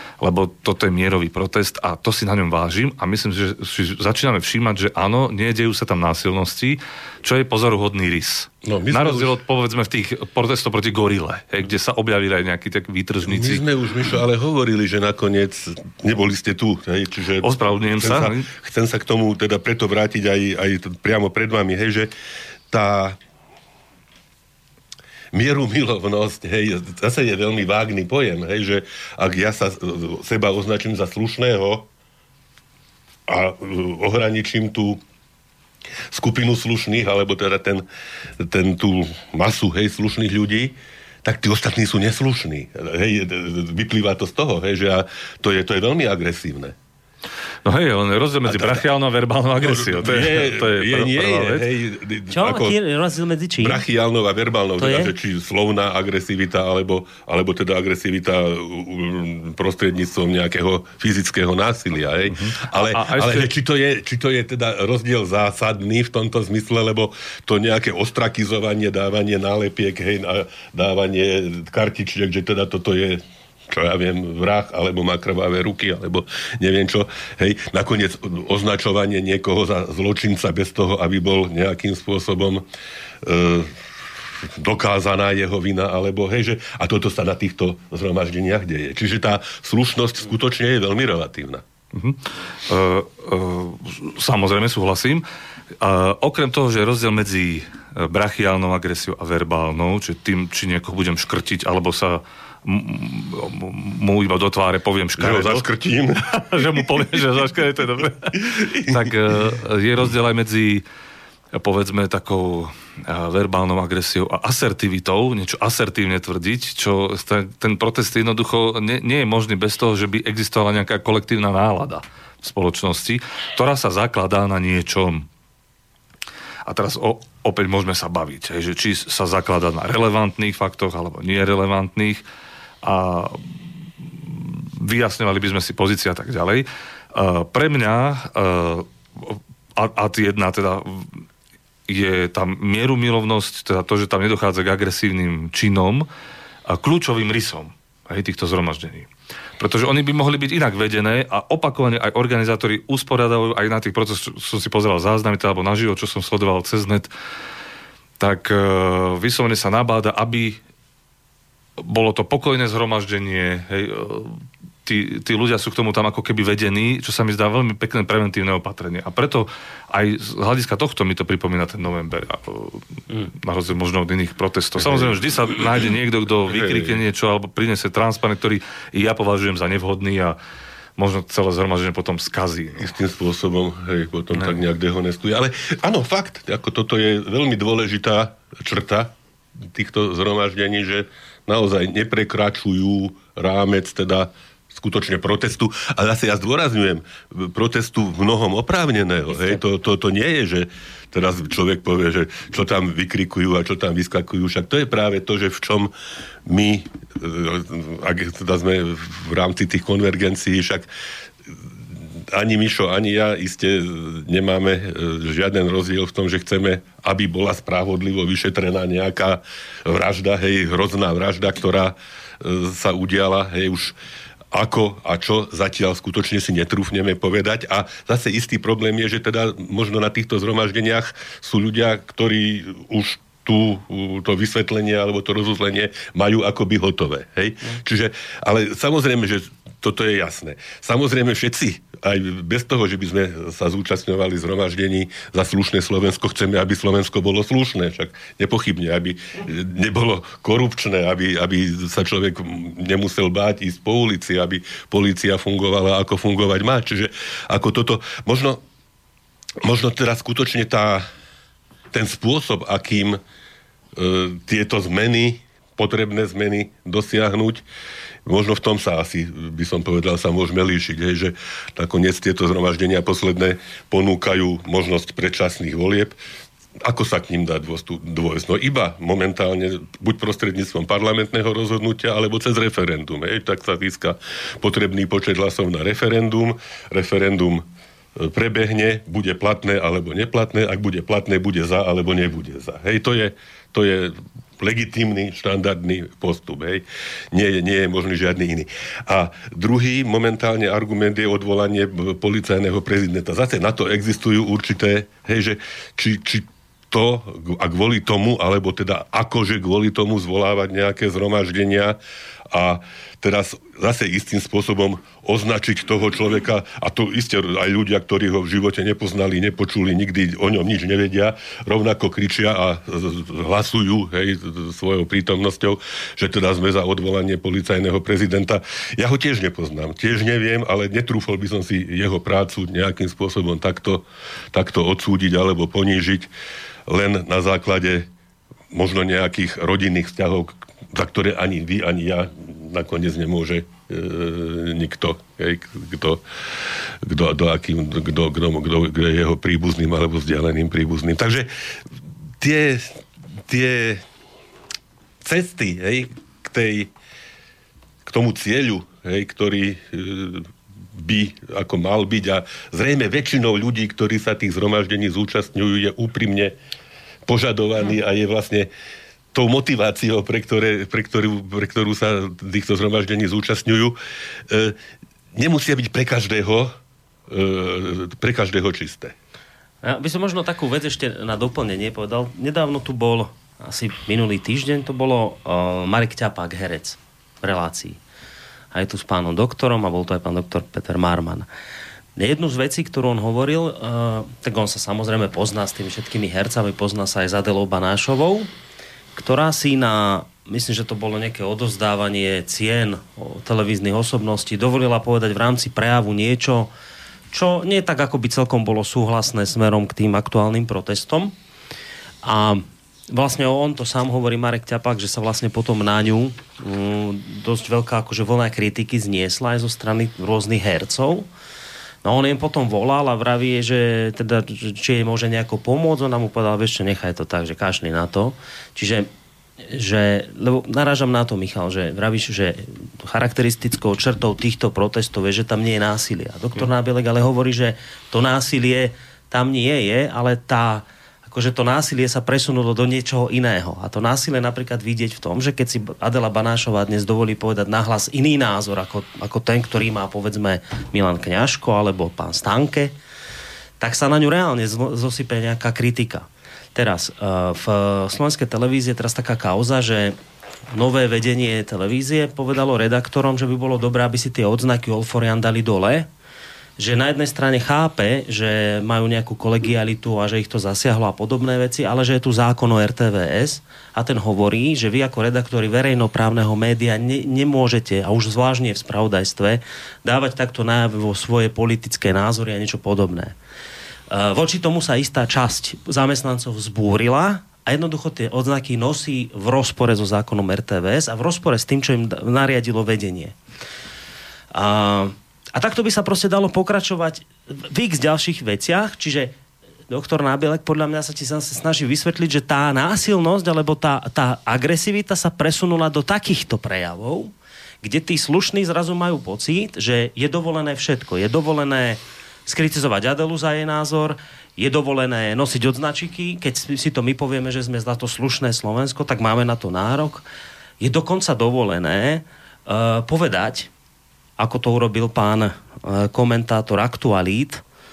lebo toto je mierový protest a to si na ňom vážim a myslím, že si začíname všímať, že áno, nedejú sa tam násilnosti, čo je pozoruhodný rys. No, na rozdiel už... od, povedzme, v tých protestov proti gorile, hej, kde sa objavili aj nejakí tak výtržníci. My sme už, Mišo, ale hovorili, že nakoniec neboli ste tu. Hej, čiže Ospravedlňujem sa. sa. Chcem sa k tomu teda preto vrátiť aj, aj priamo pred vami, hej, že tá mieru milovnosť, hej, zase je veľmi vágný pojem, hej, že ak ja sa seba označím za slušného a e, ohraničím tú skupinu slušných, alebo teda ten, ten tú masu, hej, slušných ľudí, tak tí ostatní sú neslušní. Hej, vyplýva to z toho, hej, že a to, je, to je veľmi agresívne. No hej, on je rozdiel medzi brachiálnou a verbálnou agresiou. To je, je, to je, je nie je, hej, Čo? Ako Aký je rozdiel medzi čím? Brachiálnou a verbálnou, to teda, je? že či slovná agresivita, alebo, alebo teda agresivita prostredníctvom nejakého fyzického násilia. Hej. Uh-huh. Ale, a, a ale ešte... či, to je, či to je teda rozdiel zásadný v tomto zmysle, lebo to nejaké ostrakizovanie, dávanie nálepiek, hej, dávanie kartičiek, že teda toto je čo ja viem, vrah, alebo má krvavé ruky, alebo neviem čo. Hej, nakoniec označovanie niekoho za zločinca bez toho, aby bol nejakým spôsobom e, dokázaná jeho vina, alebo hej, že, a toto sa na týchto zhromaždeniach deje. Čiže tá slušnosť skutočne je veľmi relatívna. Uh-huh. Uh, uh, samozrejme súhlasím. Uh, okrem toho, že je rozdiel medzi brachiálnou agresiou a verbálnou, či tým, či niekoho budem škrtiť, alebo sa mu iba do tváre poviem škaredo. Že ho zaškrtím. že mu poviem, že zaškaredo, to je dobre. tak e, je rozdiel aj medzi povedzme takou e, verbálnou agresiou a asertivitou, niečo asertívne tvrdiť, čo ten protest jednoducho nie, nie je možný bez toho, že by existovala nejaká kolektívna nálada v spoločnosti, ktorá sa zakladá na niečom. A teraz o, opäť môžeme sa baviť, že či sa zakladá na relevantných faktoch alebo nerelevantných a vyjasňovali by sme si pozícia a tak ďalej. Uh, pre mňa uh, a, a jedna teda je tam mieru milovnosť, teda to, že tam nedochádza k agresívnym činom, a kľúčovým rysom aj týchto zhromaždení. Pretože oni by mohli byť inak vedené a opakovane aj organizátori usporiadajú aj na tých procesoch, som si pozeral záznamy, teda, alebo naživo, čo som sledoval cez net, tak uh, vyslovene sa nabáda, aby bolo to pokojné zhromaždenie, hej, e, tí, tí ľudia sú k tomu tam ako keby vedení, čo sa mi zdá veľmi pekné preventívne opatrenie. A preto aj z hľadiska tohto mi to pripomína ten november, mm. na rozdiel možno od iných protestov. Samozrejme, vždy sa nájde niekto, kto vykrikne niečo alebo prinese transparent, ktorý ja považujem za nevhodný a možno celé zhromaždenie potom skazí. No. Istým spôsobom, hej, potom ne. tak nejak dehonestuje. Ale áno, fakt, ako toto je veľmi dôležitá črta týchto zhromaždení, že naozaj neprekračujú rámec teda skutočne protestu. A zase ja zdôrazňujem, protestu v mnohom oprávneného. Hej? To, to, to nie je, že teraz človek povie, že čo tam vykrikujú a čo tam vyskakujú. Však to je práve to, že v čom my, e, ak teda sme v rámci tých konvergencií, však ani Mišo, ani ja iste nemáme e, žiaden rozdiel v tom, že chceme, aby bola spravodlivo vyšetrená nejaká vražda, hej, hrozná vražda, ktorá e, sa udiala, hej, už ako a čo zatiaľ skutočne si netrúfneme povedať. A zase istý problém je, že teda možno na týchto zhromaždeniach sú ľudia, ktorí už tú, to vysvetlenie alebo to rozuzlenie majú akoby hotové. Hej? Mm. Čiže, ale samozrejme, že toto je jasné. Samozrejme všetci, aj bez toho, že by sme sa zúčastňovali zhromaždení za slušné Slovensko, chceme, aby Slovensko bolo slušné, však nepochybne, aby nebolo korupčné, aby, aby sa človek nemusel báť ísť po ulici, aby polícia fungovala, ako fungovať má. Čiže ako toto, možno, možno teraz skutočne tá, ten spôsob, akým e, tieto zmeny, potrebné zmeny dosiahnuť, Možno v tom sa asi, by som povedal, sa môžeme líšiť, hej, že nakoniec tieto zhromaždenia posledné ponúkajú možnosť predčasných volieb. ako sa k ním dá dôjsť? No iba momentálne, buď prostredníctvom parlamentného rozhodnutia, alebo cez referendum. Hej, tak sa získa potrebný počet hlasov na referendum. Referendum e, prebehne, bude platné alebo neplatné, ak bude platné, bude za alebo nebude za. Hej, to je, to je legitímny, štandardný postup. Hej. Nie, nie je možný žiadny iný. A druhý momentálne argument je odvolanie policajného prezidenta. Zase na to existujú určité, hej, že či, či to a kvôli tomu, alebo teda akože kvôli tomu zvolávať nejaké zhromaždenia a teraz zase istým spôsobom označiť toho človeka, a to isté aj ľudia, ktorí ho v živote nepoznali, nepočuli, nikdy o ňom nič nevedia, rovnako kričia a hlasujú hej, svojou prítomnosťou, že teda sme za odvolanie policajného prezidenta. Ja ho tiež nepoznám, tiež neviem, ale netrúfol by som si jeho prácu nejakým spôsobom takto, takto odsúdiť alebo ponížiť len na základe možno nejakých rodinných vzťahov, za ktoré ani vy, ani ja nakoniec nemôže e, nikto, hej, kto, kto, kto, akým, kto, kto, kto, kto je jeho príbuzným alebo vzdialeným príbuzným. Takže tie, tie cesty hej, k, tej, k tomu cieľu, hej, ktorý e, by ako mal byť a zrejme väčšinou ľudí, ktorí sa tých zhromaždení zúčastňujú, je úprimne požadovaný a je vlastne tou motiváciou, pre, ktoré, pre, ktorú, pre ktorú sa týchto zhromaždení zúčastňujú, e, nemusia byť pre každého, e, pre každého čisté. Ja by som možno takú vec ešte na doplnenie povedal. Nedávno tu bol, asi minulý týždeň, to bolo uh, Marek Ťapák, herec v relácii aj tu s pánom doktorom a bol to aj pán doktor Peter Marman. Jednu z vecí, ktorú on hovoril, uh, tak on sa samozrejme pozná s tými všetkými hercami, pozná sa aj s Adelou Banášovou, ktorá si na, myslím, že to bolo nejaké odozdávanie cien televíznych osobností, dovolila povedať v rámci prejavu niečo, čo nie tak ako by celkom bolo súhlasné smerom k tým aktuálnym protestom. A vlastne on to sám hovorí Marek Ťapak, že sa vlastne potom na ňu um, dosť veľká akože vlna kritiky zniesla aj zo strany rôznych hercov. No on im potom volal a vraví, že teda, či jej môže nejako pomôcť, ona mu povedala, vieš čo, nechaj to tak, že kašli na to. Čiže že, lebo narážam na to, Michal, že vravíš, že charakteristickou črtou týchto protestov je, že tam nie je násilie. A doktor Nábielek ale hovorí, že to násilie tam nie je, ale tá, akože to násilie sa presunulo do niečoho iného. A to násilie napríklad vidieť v tom, že keď si Adela Banášová dnes dovolí povedať nahlas iný názor ako, ako ten, ktorý má povedzme Milan Kňažko alebo pán Stanke, tak sa na ňu reálne zosype nejaká kritika. Teraz, eh, v slovenskej televízii je teraz taká kauza, že nové vedenie televízie povedalo redaktorom, že by bolo dobré, aby si tie odznaky Olforian dali dole, že na jednej strane chápe, že majú nejakú kolegialitu a že ich to zasiahlo a podobné veci, ale že je tu zákon o RTVS a ten hovorí, že vy ako redaktori verejnoprávneho média ne, nemôžete, a už zvláštne v spravodajstve, dávať takto najavo svoje politické názory a niečo podobné. E, voči tomu sa istá časť zamestnancov zbúrila a jednoducho tie odznaky nosí v rozpore so zákonom RTVS a v rozpore s tým, čo im nariadilo vedenie. A a takto by sa proste dalo pokračovať v x ďalších veciach, čiže doktor Nábielek podľa mňa sa ti sa snaží vysvetliť, že tá násilnosť alebo tá, tá agresivita sa presunula do takýchto prejavov, kde tí slušní zrazu majú pocit, že je dovolené všetko. Je dovolené skritizovať Adelu za jej názor, je dovolené nosiť odznačiky, keď si to my povieme, že sme za to slušné Slovensko, tak máme na to nárok. Je dokonca dovolené uh, povedať, ako to urobil pán e, komentátor Aktualít,